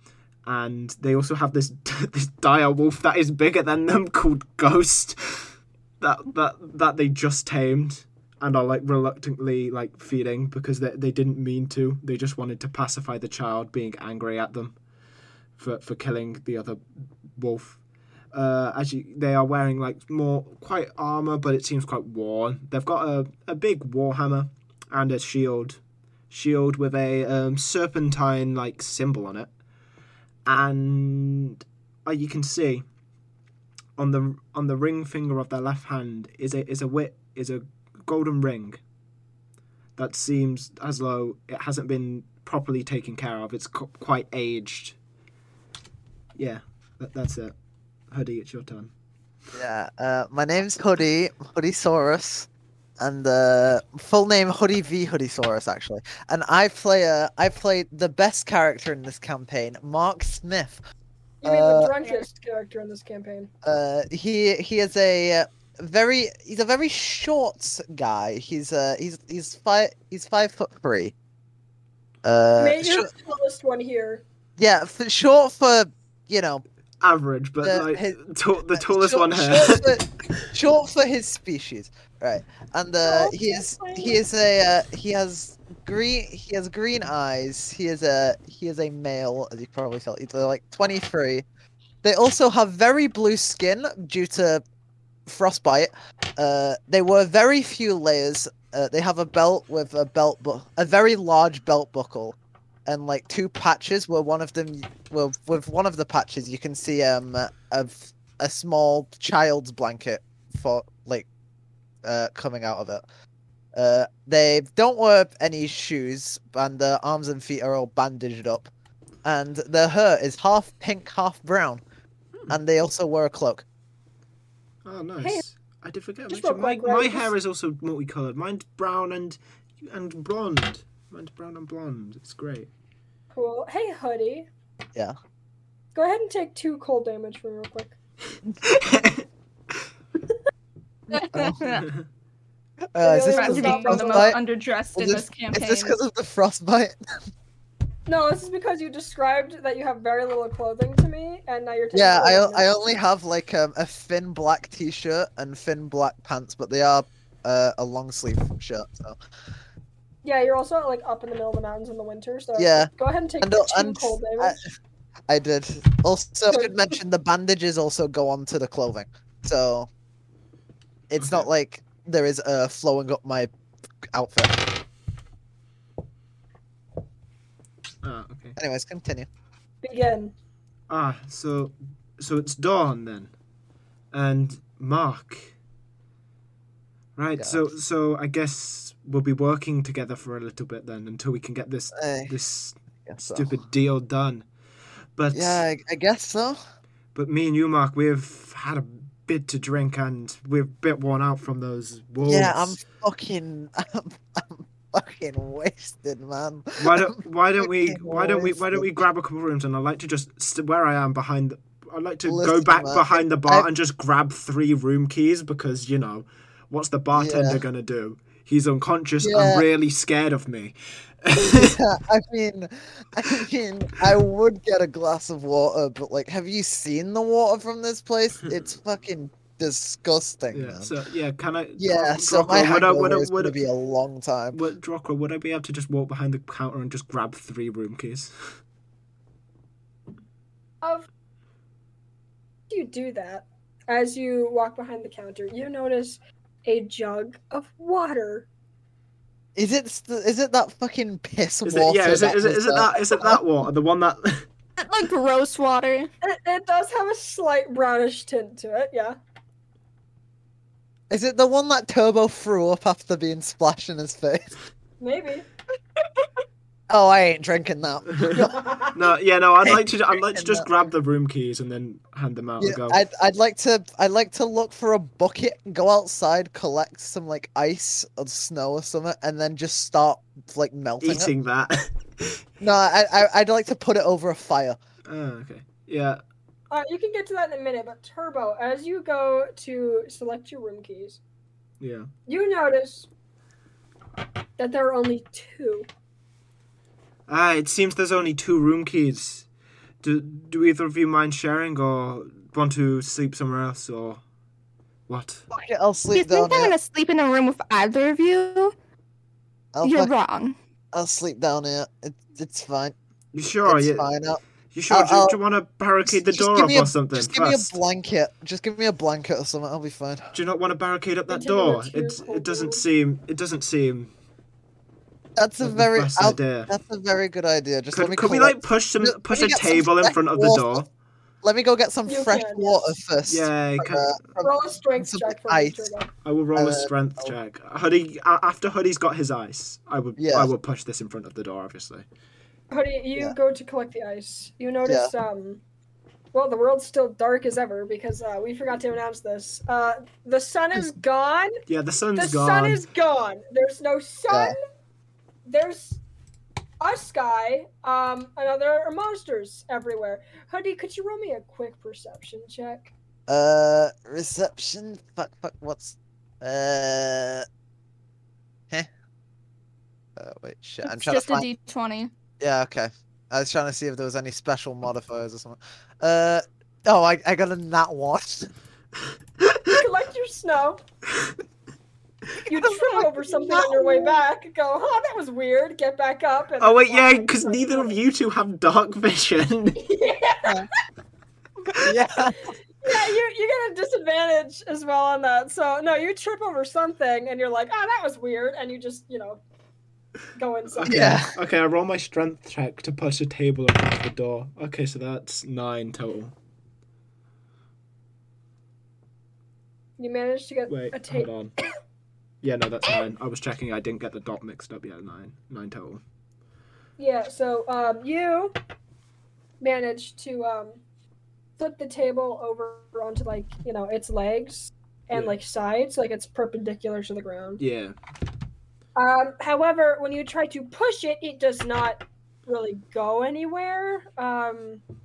And they also have this this dire wolf that is bigger than them called Ghost, that that that they just tamed and are like reluctantly like feeding because they, they didn't mean to. They just wanted to pacify the child being angry at them for, for killing the other wolf. Uh, actually, they are wearing like more quite armor, but it seems quite worn. They've got a, a big warhammer and a shield, shield with a um, serpentine like symbol on it, and uh, you can see on the on the ring finger of their left hand is a is a wit is a golden ring that seems as though it hasn't been properly taken care of. It's qu- quite aged. Yeah, that, that's it. Hoodie, it's your turn. Yeah, uh, my name's Hoodie, Hoodie Saurus, and uh, full name Hoodie V Hoodie Saurus actually. And I play uh, I play the best character in this campaign, Mark Smith. You mean the Uh, drunkest character in this campaign? Uh, he he is a uh, very he's a very short guy. He's uh he's he's five he's five foot three. Uh, Maybe shor- you're the tallest one here. yeah, f- short for you know Average, but The- like his- ta- the uh, tallest short- one here. Short for, short for his species, right? And uh, he is he is a uh, he has green he has green eyes. He is a he is a male, as you can probably tell. He's uh, like twenty three. They also have very blue skin due to frostbite. Uh, they wear very few layers. Uh, they have a belt with a belt bu- a very large belt buckle, and like two patches. Where one of them, well, with one of the patches, you can see um of a small child's blanket for like uh coming out of it. Uh they don't wear any shoes and their arms and feet are all bandaged up. And their hair is half pink, half brown. And they also wear a cloak. Oh, nice. I did forget. Just mention- real my quick, my right, hair just- is also multicolored. Mine's brown and and blonde. Mine's brown and blonde. It's great. Cool. Hey, hoodie. Yeah. Go ahead and take two cold damage for me, real quick. Ah, Uh, is Really reminds this because of Friends is are me the being one of the most frostbite? underdressed in Is this this- campaign. Is this because of the frostbite? No, this is because you described that you have very little clothing to me, and now you're taking. yeah, I, cold I damage. only have like um, a thin black t-shirt and thin black pants, but they are uh, a long sleeve shirt. So. Yeah, you're also like up in the middle of the mountains in the winter, so Yeah. Go ahead and take And- two and- cold I, damage. I did. Also, I should mention the bandages also go onto the clothing, so it's Okay. not like there is uh, flowing up my outfit. ah, okay. Anyways, continue. Begin. Ah, so so it's dawn then, and Mark. Right, Yeah. so so I guess we'll be working together for a little bit then until we can get this Eh, this I guess so. stupid deal done. But Yeah, I, I guess so. but me and you, Mark, we've had a bit to drink and we're a bit worn out from those wolves. Yeah, I'm fucking, I'm, I'm fucking wasted, man. why don't why don't we fucking why don't we why don't we wasted. grab a couple of rooms and I'd like to just st- where I am behind the I'd like to go Listen, back Mark, behind the bar I- and just grab three room keys because you know what's the bartender Yeah. gonna do? He's unconscious Yeah. and really scared of me. I mean, I mean, I would get a glass of water, but like, have you seen the water from this place? It's fucking disgusting. yeah. man. So yeah, can I? Yeah, Dro- so Drocra, my would I- hangover would I- is would going I- to be a long time. What Drocra, would I be able to just walk behind the counter and just grab three room keys? Of you do that as you walk behind the counter, you notice a jug of water. Is it st- is it that fucking piss Is it, water? yeah, is it, is it, was is it there? that is it that water? The one that like gross water? It, it does have a slight brownish tint to it. Yeah. Is it the one that Turbo threw up after being splashed in his face? Maybe. Oh, I ain't drinking that. no, yeah, no. I'd like to. I'd like to And just the- grab the room keys and then hand them out. Yeah, and go. I'd, I'd like to I'd like to look for a bucket, go outside, collect some like ice or snow or something, and then just start like melting it. eating that. No, I, I I'd like to put it over a fire. oh, okay. Yeah. Uh, you can get to that in a minute, but Turbo, as you go to select your room keys, Yeah. you notice that there are only two. Ah, it seems there's only two room keys. Do Do either of you mind sharing, or want to sleep somewhere else, or what? Fuck it, I'll If you sleep down think I'm here. gonna sleep in a room with either of you, I'll, you're fuck, wrong. I'll sleep down here. It, it's fine. You sure? it's Oh, yeah. fine. I'll- You sure? I'll- do, you- I'll- do you want to barricade the just door give up me a- or something Just give first? me a blanket. Just give me a blanket or something. I'll be fine. do you not want to barricade up that Pretend we're door? two It cold it doesn't rooms. seem it doesn't seem That's a like the very best I'll, idea. that's a very good idea. Just let me Could, could we collect- like push some Let- push let a me get some table in fresh front of the water door? let me go get some You fresh can, water yes. first. Yeah, from, can, uh, from- Roll a strength Some check for me, ice. Turbo. I will roll uh, a strength oh. check. Hoodie a- after Hoodie's got his ice, I would Yeah. I would push this in front of the door, obviously. Honey, you Yeah. go to collect the ice. You notice, um, well, the world's still dark as ever because uh, we forgot to announce this. Uh, the sun is gone. Yeah, the sun's The gone. sun is gone. There's no sun. There's a sky. Um, another are monsters everywhere. Hoodie, could you roll me a quick perception check? Uh, reception. Fuck, fuck. What's uh? Heh. Uh, wait, shit. I'm it's trying to just find. a d20. Yeah, okay. I was trying to see if there was any special modifiers or something. Uh, oh, I I got a nat one. Collect your snow. You trip over something on your way back. Go, oh, that was weird. Get back up. And Oh wait, yeah, walk because away. neither of you two have dark vision. yeah. Yeah, you you get a disadvantage as well on that. So no, you trip over something and you're like, oh, that was weird, and you just you know go inside. okay. Yeah. Okay, I roll my strength check to push a table in front of the door. Okay, so that's nine total. You manage to get Wait, a tape. hold on. Yeah, no, that's nine. I was checking. I didn't get the dot mixed up yet. Nine, nine total. Yeah, so um you manage to um flip the table over onto like you know its legs and Yeah. like sides, like it's perpendicular to the ground. Yeah. Um, however, when you try to push it, it does not really go anywhere. Um,